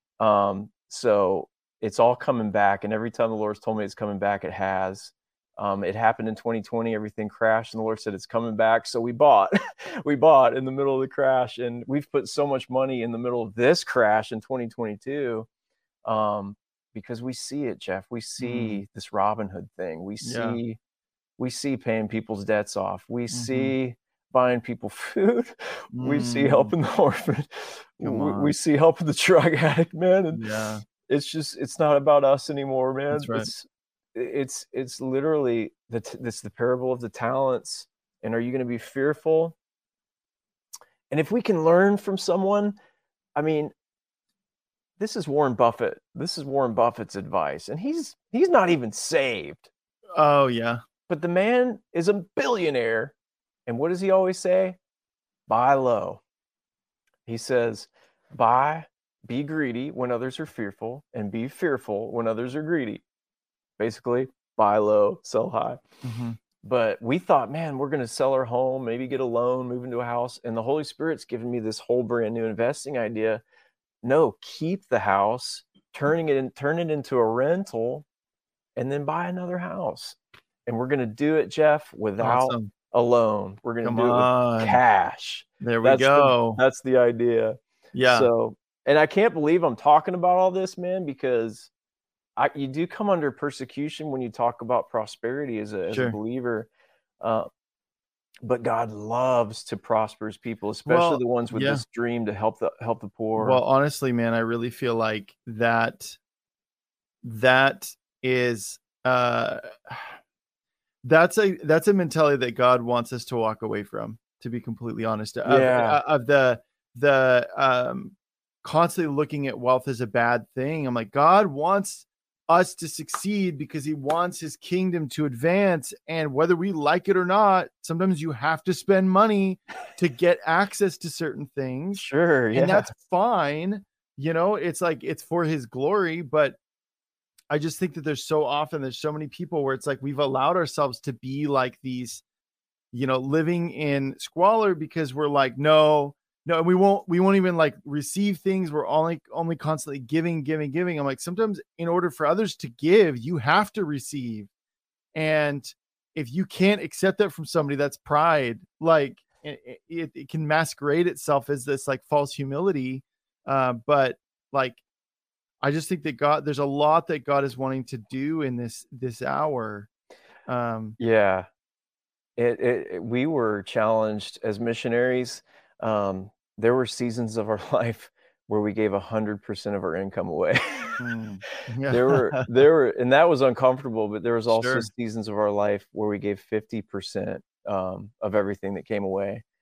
Um, so it's all coming back. And every time the Lord's told me it's coming back, it has. Um, it happened in 2020. Everything crashed, and the Lord said it's coming back. So we bought. we bought in the middle of the crash, and we've put so much money in the middle of this crash in 2022. Um, because we see it, Jeff. We see mm. this Robinhood thing. We see yeah. we see paying people's debts off. We mm-hmm. see buying people food. Mm. We see mm. helping the orphan. We, we, see helping the drug addict, man. And yeah. it's just it's not about us anymore, man. Right. It's it's it's literally the this the parable of the talents. And are you going to be fearful? And if we can learn from someone, I mean, this is Warren Buffett. This is Warren Buffett's advice, and he's he's not even saved. Oh yeah. But the man is a billionaire, and what does he always say? Buy low. He says, buy, be greedy when others are fearful, and be fearful when others are greedy. Basically, buy low, sell high. Mm-hmm. But we thought, man, we're going to sell our home, maybe get a loan, move into a house. And the Holy Spirit's given me this whole brand new investing idea no, keep the house, turning it in, turn it into a rental, and then buy another house. And we're going to do it, Jeff, without awesome. a loan. We're going to do it with cash. There we that's go. The, that's the idea. Yeah. So, and I can't believe I'm talking about all this, man, because I, you do come under persecution when you talk about prosperity as a, as a believer. Uh, but God loves to prosper his people, especially well, the ones with yeah. this dream to help the help the poor. Well, honestly, man, I really feel like that that is uh that's a that's a mentality that God wants us to walk away from, to be completely honest. Yeah. Of, of the the um constantly looking at wealth as a bad thing. I'm like, God wants us to succeed because he wants his kingdom to advance. And whether we like it or not, sometimes you have to spend money to get access to certain things. Sure. Yeah. And that's fine. You know, it's like it's for his glory. But I just think that there's so often, there's so many people where it's like we've allowed ourselves to be like these, you know, living in squalor because we're like, no, no we won't we won't even like receive things. We're only only constantly giving giving giving. I'm like sometimes in order for others to give you have to receive. And if you can't accept that from somebody that's pride. Like it, it, it can masquerade itself as this like false humility uh, but like i just think that god there's a lot that god is wanting to do in this this hour um yeah. It, it we were challenged as missionaries um, there were seasons of our life where we gave a hundred percent of our income away. mm. yeah. There were there were and that was uncomfortable, but there was also sure. seasons of our life where we gave fifty percent um, of everything that came away,